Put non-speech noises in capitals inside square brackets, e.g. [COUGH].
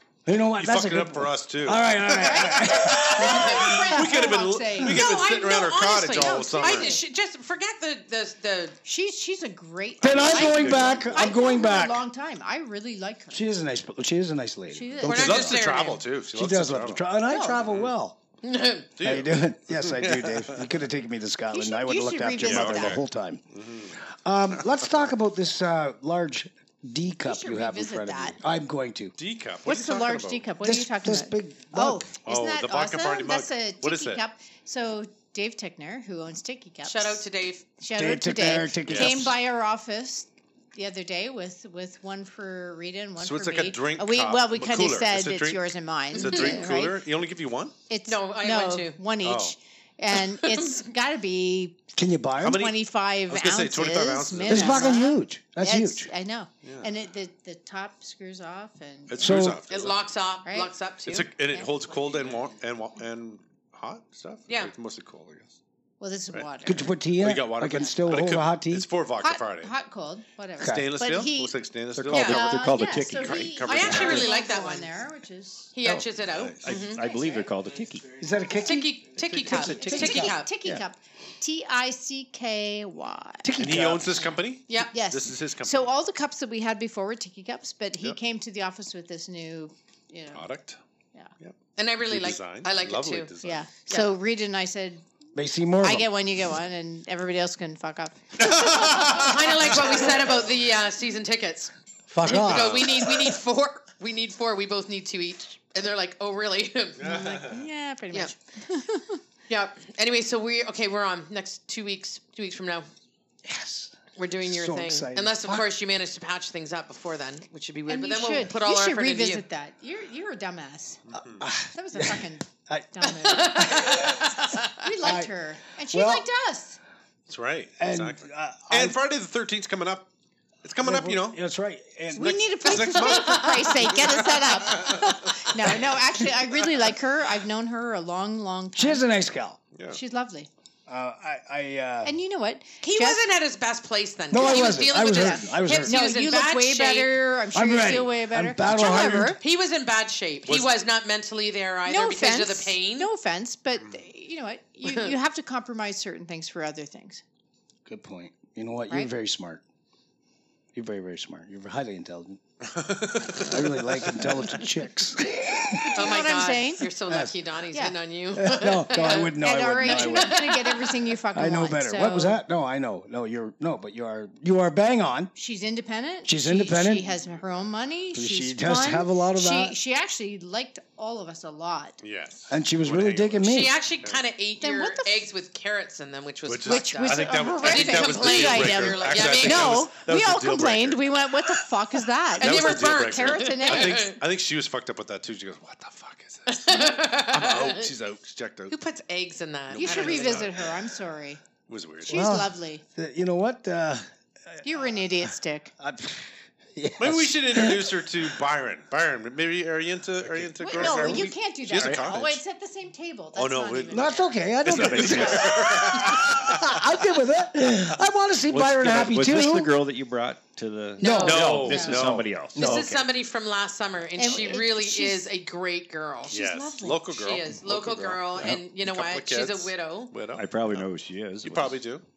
you know what? That's fucked a it good up for one. us too. All right, all right. all [LAUGHS] right. we could have been we could have been No, I- sitting around no, our cottage honestly, all no, summer. I just- she- just forget the the the. She, she's a great. Then I'm I- going back. I've I'm known going her A back. long time. I really like her. She is a nice. She is a nice lady. She is. Don't We're get she not me just loves to there travel now. too. She, She loves does to love to travel. travel, and I travel well. Mm-hmm. Do How you? you doing? [LAUGHS] Yes, I do, Dave. You could have taken me to Scotland. should- I would you have looked should after your revisit mother the that. whole time. Mm-hmm. Um, let's talk about this uh, large D cup should you, have in revisit front that. of you. I'm going to. D cup. What What's are you the talking large about? D cup? What this, are you talking this about? big Oh, mug. isn't Oh, that the vodka awesome? party mug. That's a tiki What is it? cup. So Dave Tickner, who owns Tiki [LAUGHS] Cups, Shout out to Dave. shout Dave out to Tickner, Dave, Tiki came Cups. by our office the other day with with one for Rita and one So for it's like a me. drink Uh, we, cup, Well, we but kind of cooler. said It's it's, a drink- yours and mine. It's a [LAUGHS] right? drink cooler. You only give you one. It's No, I no, went to- one each, Oh. and [LAUGHS] it's got to be Can you buy them? many- twenty five I was gonna ounces. say 25 ounces. It's minimum. fucking huge. That's It's- huge. I know, and it, the the top screws off, and It So- screws up. It locks up. Right? Locks up too. It's a, and it Yeah. holds cold and warm and wa- and hot stuff. Yeah. Like, mostly cold, I guess. well, this is water. Could you put tea in? We it? got water. I can but- still but it hold could- a hot tea. It's for vodka hot, Friday. hot, cold, whatever. Stainless But steel. he- Looks like stainless They're steel. called Yeah. a, they're called yeah, a tiki so cup. he- I actually really like that one one. there, which is he etches it out. I- I, I believe they're called a tiki. Is that a kick? Ticky ticky cup. a ticky Ticky cup. Tiki Yeah. cup, T I C K Y. And he owns this company. Yep. Yes. This is his company. So all the cups that we had before were tiki cups, but he Yep. came to the office with this new, you know, product. And I really Good like. design. I like it Lovely too. design. yeah. So Reed and I said, They see more of I them. get one, you get one, and everybody else can fuck up. Kind of like what we said about [LAUGHS] the uh, season tickets. Fuck We Ah. off. go, we need we need four. We need four. We both need two each. And they're like, oh really? [LAUGHS] Yeah, pretty Yeah. [LAUGHS] much. yeah. Anyway, so we okay. We're on next two weeks. Two weeks from now. Yes. We're doing your So thing, excited. unless of Fuck. course you manage to patch things up before then, which would be weird. And but you then should, we'll put all you our should effort into you. revisit that. You're you're a dumbass. Uh, That was a fucking Mm-hmm. [LAUGHS] I- [LAUGHS] dumbass. we liked I- her, and she well- liked us. That's right. And, exactly. uh, and I- Friday the 13th's coming up. It's coming up, you know. That's right. And We need a place to next stay, month. for Christ's sake. Get us set [LAUGHS] up. no, no, actually, I really like her. I've known her a long, long time. she is a nice gal. Yeah. She's lovely. Uh, I, I, uh, And you know what? He Jeff- wasn't at his best place then. No, 'cause I he wasn't. dealing I with was his hurting. I was hips. hurting. He No, was in you bad look way shape. better. I'm sure I'm you ready. feel way I'm better. battle However, He was in bad shape. he Was- was not mentally there either no because offense. of the pain. No offense, but you know what? You, you have to compromise certain things for other things. Good point. You know what? You're Right? very smart. You're very, very smart. You're highly intelligent. [LAUGHS] I really like intelligent chicks. oh my what God. I'm saying? You're so lucky Donnie's Yeah. in on you. no, no, I wouldn't. No, At I our wouldn't. No, age, I, you're wouldn't. [LAUGHS] not going to get everything you fucking I know want, better. so What was that? No, I know. No, you're no, but you are. You are bang on. She's independent. She's She- independent. She has her own money. She She's does fun. have a lot of she, that. She actually liked all of us a lot. Yes. And she was Would really hang digging on. [LAUGHS] me. She actually kind of ate Then your what the f- eggs with carrots in them, which was Which is- Which fucked was up. I think a that was- I think horrific that was the complaint deal item. breaker. Actually, Yeah, I think that no, was- that was we the all deal complained. breaker. We went, "What the fuck is that?" And That they was were the deal burnt breaker. carrots and I eggs. think I think she was fucked up with that too. She goes, "What the fuck is [LAUGHS] this?" [LAUGHS] I'm [LAUGHS] out. She's out. She's checked out. Who It puts eggs in that? You I should don't know. revisit her. I'm sorry. was weird. She's Well, lovely. Uh, You know what? Uh, You were an idiot, [LAUGHS] stick. I, [LAUGHS] yes. Maybe we should introduce her to Byron. Byron, maybe are you into are you into Wait, girls? no, Are we- you can't do She has that. a right now. cottage. Oh, it's at the same table. That's Oh, no, not we- even That's fair. okay. I don't It's not give a [LAUGHS] big deal. [LAUGHS] I'm good with it. I want to see Was- Byron happy was too. this the girl that you brought to the? No, No, no, this no. is somebody else. This No, is somebody from last summer, and, And she it- really she's- is a great girl. She's yes, lovely. local girl. She is local, girl, and you know Couple of what? She's kids. a widow. Widow. I probably know who she is. you It was- probably do. [LAUGHS]